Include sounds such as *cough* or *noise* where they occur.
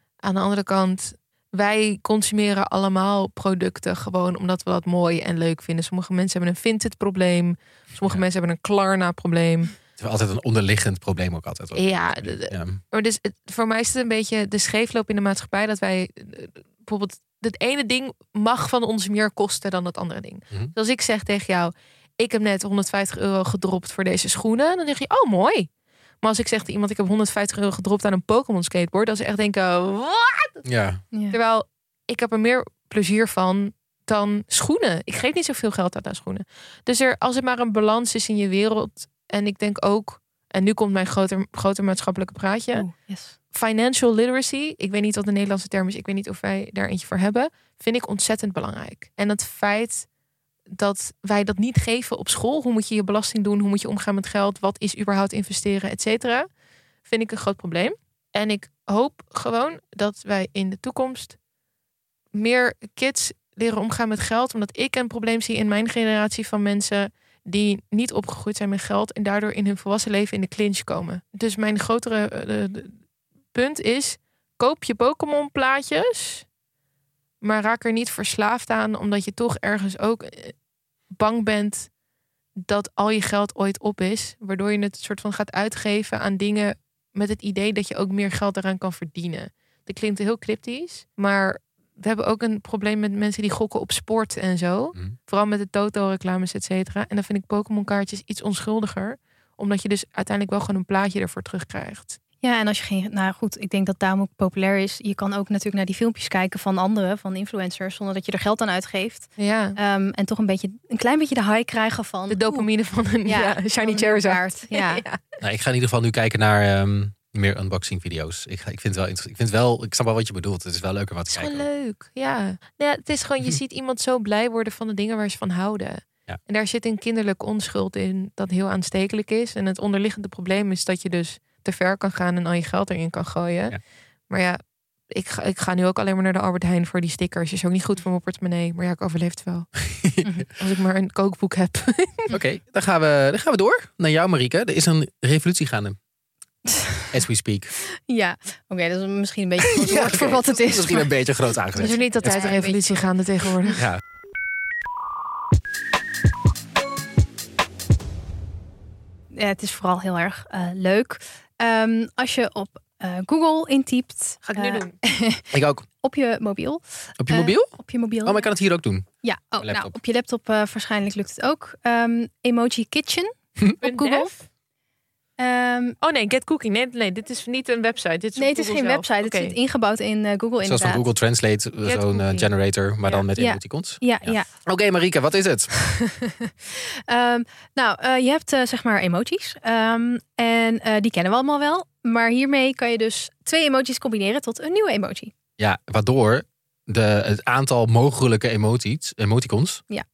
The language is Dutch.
Aan de andere kant, wij consumeren allemaal producten gewoon omdat we dat mooi en leuk vinden. Sommige mensen hebben een vintage probleem. Sommige mensen hebben een Klarna probleem. Terwijl altijd een onderliggend probleem ook altijd. hoor. Ja, de- de- Ja. maar dus het- voor mij is het een beetje de scheefloop in de maatschappij dat wij eh, bijvoorbeeld het ene ding mag van ons meer kosten dan het andere ding. Mhm. Dus als ik zeg tegen jou, ik heb net 150 euro gedropt voor deze schoenen, dan zeg je, oh mooi. Maar als ik zeg tegen iemand, ik heb 150 euro gedropt aan een Pokémon skateboard, dan ze echt denken, wat? Ja. Terwijl ik heb er meer plezier van dan schoenen. Ik geef niet zoveel geld uit aan schoenen. Dus er, als het maar een balans is in je wereld. En ik denk ook, en nu komt mijn groter, groter maatschappelijke praatje. Financial literacy, ik weet niet wat de Nederlandse term is. Ik weet niet of wij daar eentje voor hebben. Vind ik ontzettend belangrijk. En het feit dat wij dat niet geven op school. Hoe moet je je belasting doen? Hoe moet je omgaan met geld? Wat is überhaupt investeren? Et cetera. Vind ik een groot probleem. En ik hoop gewoon dat wij in de toekomst meer kids leren omgaan met geld. Omdat ik een probleem zie in mijn generatie van mensen die niet opgegroeid zijn met geld en daardoor in hun volwassen leven in de clinch komen. Dus mijn grotere eh, eh, punt is: koop je Pokémon plaatjes, maar raak er niet verslaafd aan, omdat je toch ergens ook eh, bang bent dat al je geld ooit op is, waardoor je het soort van gaat uitgeven aan dingen met het idee dat je ook meer geld daaraan kan verdienen. Dat klinkt heel cryptisch, maar we hebben ook een probleem met mensen die gokken op sport en zo. Vooral met de Toto-reclames, et cetera. En dan vind ik Pokémon-kaartjes iets onschuldiger, omdat je dus uiteindelijk wel gewoon een plaatje ervoor terugkrijgt. Ja, en als je geen. Nou goed, ik denk dat daarom ook populair is. Je kan ook natuurlijk naar die filmpjes kijken van anderen, van influencers, zonder dat je er geld aan uitgeeft. Ja. Ehm, en toch een beetje, een klein beetje de high krijgen van. De dopamine van een ja, shiny Charizard. *laughs* Ja. Nou, ik ga in ieder geval nu kijken naar ehm, meer unboxing video's. Ik, ga, ik vind het wel interessant. Ik vind het wel, ik snap wel wat je bedoelt. Het is wel leuk om wat te Het is kijken. gewoon leuk. Ja. Nou ja, het is *laughs* gewoon, je ziet iemand zo blij worden van de dingen waar ze van houden. Ja. En daar zit een kinderlijke onschuld in dat heel aanstekelijk is. En het onderliggende probleem is dat je dus te ver kan gaan en al je geld erin kan gooien. Maar ja, ik ga, ik ga nu ook alleen maar naar de Albert Heijn voor die stickers. Is ook niet goed voor mijn portemonnee. Maar ja, ik overleef het *laughs* wel. Mhm. Als ik maar een kookboek heb. Oké, dan, gaan we, dan gaan we door naar jou, Marieke. Er is een revolutie *laughs* gaande. As we speak. Ja, oké, dat is misschien een *laughs* beetje groot woord voor wat het Dat is. Misschien maar- een beetje groot Het is aangewezen. er niet dat Het- tijd de revolutie gaande tegenwoordig. Ja. Ja, het is vooral heel erg eh, leuk. Ehm, als je op eh, Google intypt. Ga ik Eh, nu doen. Ik ook. Op je mobiel. Op je Eh, mobiel? op je mobiel. Oh, maar ik kan het hier ook doen. Ja, oh, Mijn laptop. nou, op je laptop eh, waarschijnlijk lukt het ook. Ehm, emoji Kitchen op Google. oh nee, Get Cooking. Nee, nee, dit is niet een website. Dit is Nee, het is geen website. Oké. Het zit ingebouwd in eh, Google Zoals van inderdaad. Google Translate, eh, Get zo'n eh, cooking. generator, maar dan met Ja. emoticons. Ja, ja. Oké, Marieke, wat is het? Ehm, nou, eh, je hebt eh, zeg maar emoties. Ehm, en eh, die kennen we allemaal wel. Maar hiermee kan je dus twee emoties combineren tot een nieuwe emoji. Ja, waardoor de, het aantal mogelijke emoties, emoticons Ja.